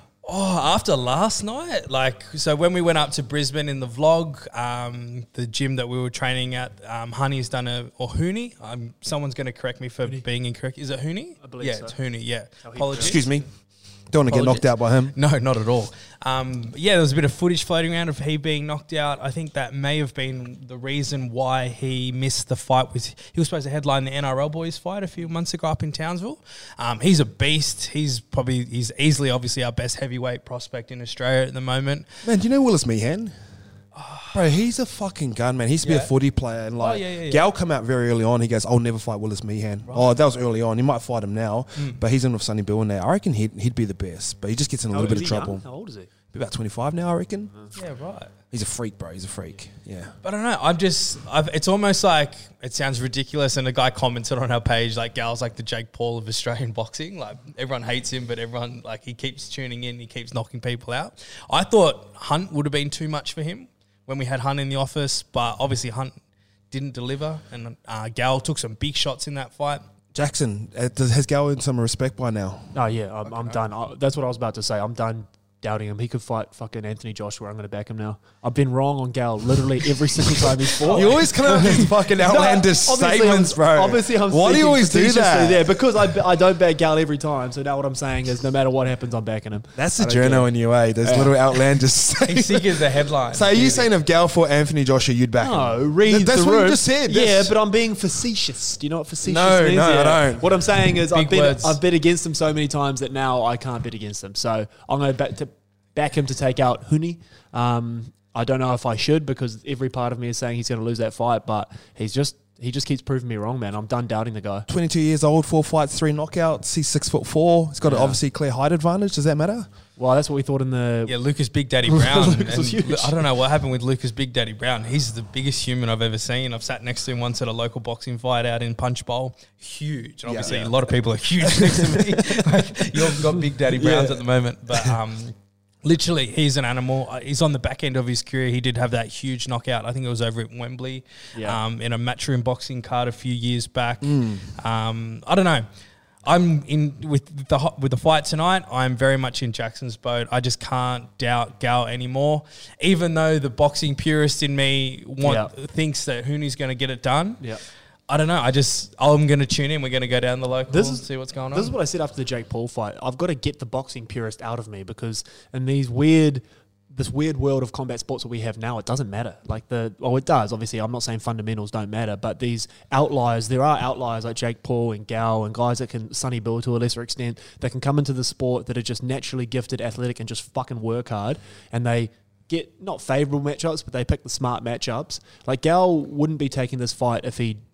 Oh, after last night, like so when we went up to Brisbane in the vlog, um, the gym that we were training at, um, Honey's done a or Hooney. Um, someone's going to correct me for being incorrect. Is it Hooney? I believe yeah, so. it's Hooney. Yeah, How he apologies. Excuse me. Don't want to get knocked Apologies. out by him. No, not at all. Um, yeah, there was a bit of footage floating around of he being knocked out. I think that may have been the reason why he missed the fight. Was he was supposed to headline the NRL boys fight a few months ago up in Townsville? Um, he's a beast. He's probably he's easily obviously our best heavyweight prospect in Australia at the moment. Man, do you know Willis Meehan? Bro, he's a fucking gun, man. He used to be Yeah. a footy player, and like yeah, yeah, yeah. Gal come out very early on. He goes, "I'll never fight Willis Meehan." Oh, that was early on. He might fight him now, but he's in with Sonny Bill now. I reckon he'd, he'd be the best, but he just gets in a How little bit old Oh, of is he young? trouble. How old is he? Be About twenty five now, I reckon. Yeah, right. He's a freak, bro. He's a freak. Yeah. But I don't know. I'm just. I've, it's almost like it sounds ridiculous. And a guy commented on our page like, "Gal's like the Jake Paul of Australian boxing. Like everyone hates him, but everyone like he keeps tuning in. He keeps knocking people out." I thought Hunt would have been too much for him when we had Hunt in the office, but obviously Hunt didn't deliver, and uh, Gal took some big shots in that fight. Jackson uh, does, has Gal in some respect by now. Oh yeah, I'm, I'm done. I, that's what I was about to say. I'm done doubting him. He could fight fucking Anthony Joshua. I'm going to back him now. I've been wrong on Gal literally every single time he's fought. Oh, You always come out with these fucking No, outlandish obviously I'm- statements, bro. Obviously, I'm Why do you speaking always do facetiously that? There, because I, I don't back Gal every time. So now what I'm saying is, no matter what happens, I'm backing him. That's the I don't journo in you, eh? Those little outlandish He statements. seekers the headline. So are you saying if Gal fought Anthony Joshua, you'd back No, him? read Th- That's the what room. you just said. Yeah, That's- but I'm being facetious. Do you know what facetious No, means? no, I Yeah. don't. What I'm saying is, I've Big been, words. I've been against them so many times that now I can't bet against them. So I'm going back to back him to take out Huni. Um, I don't know if I should because every part of me is saying he's going to lose that fight, but he's just he just keeps proving me wrong, man. I'm done doubting the guy. 22 years old, four fights, three knockouts. He's six foot four. He's got an obviously clear height advantage. Does that matter? Well, that's what we thought in the Yeah, Lucas Big Daddy Brown. Lucas and was huge. Lu- I don't know what happened with Lucas Big Daddy Brown. He's the biggest human I've ever seen. I've sat next to him once at a local boxing fight out in Punch Bowl. Huge. And obviously, a lot of people are huge next to me. Like, you've got Big Daddy Browns at the moment. But um, literally, he's an animal. Uh, He's on the back end of his career. He did have that huge knockout. I think it was over at Wembley Yeah. Mm. um, in a matchroom boxing card a few years back. Um, I don't know. I'm in with the ho- with the fight tonight. I'm very much in Jackson's boat. I just can't doubt Gal anymore. Even though the boxing purist in me want, Yeah. thinks that Hooney's going to get it done. Yeah. I don't know. I just I'm going to tune in. We're going to go down the local. This and is- see what's going on. This is what I said after the Jake Paul fight. I've got to get the boxing purist out of me because in these weird, this weird world of combat sports that we have now, it doesn't matter. Like the well, it does. Obviously, I'm not saying fundamentals don't matter, but these outliers, there are outliers like Jake Paul and Gao and guys that can Sonny Bill to a lesser extent that can come into the sport that are just naturally gifted, athletic, and just fucking work hard, and they. Get not favorable matchups, but they pick the smart matchups. Like Gal wouldn't be taking this fight if he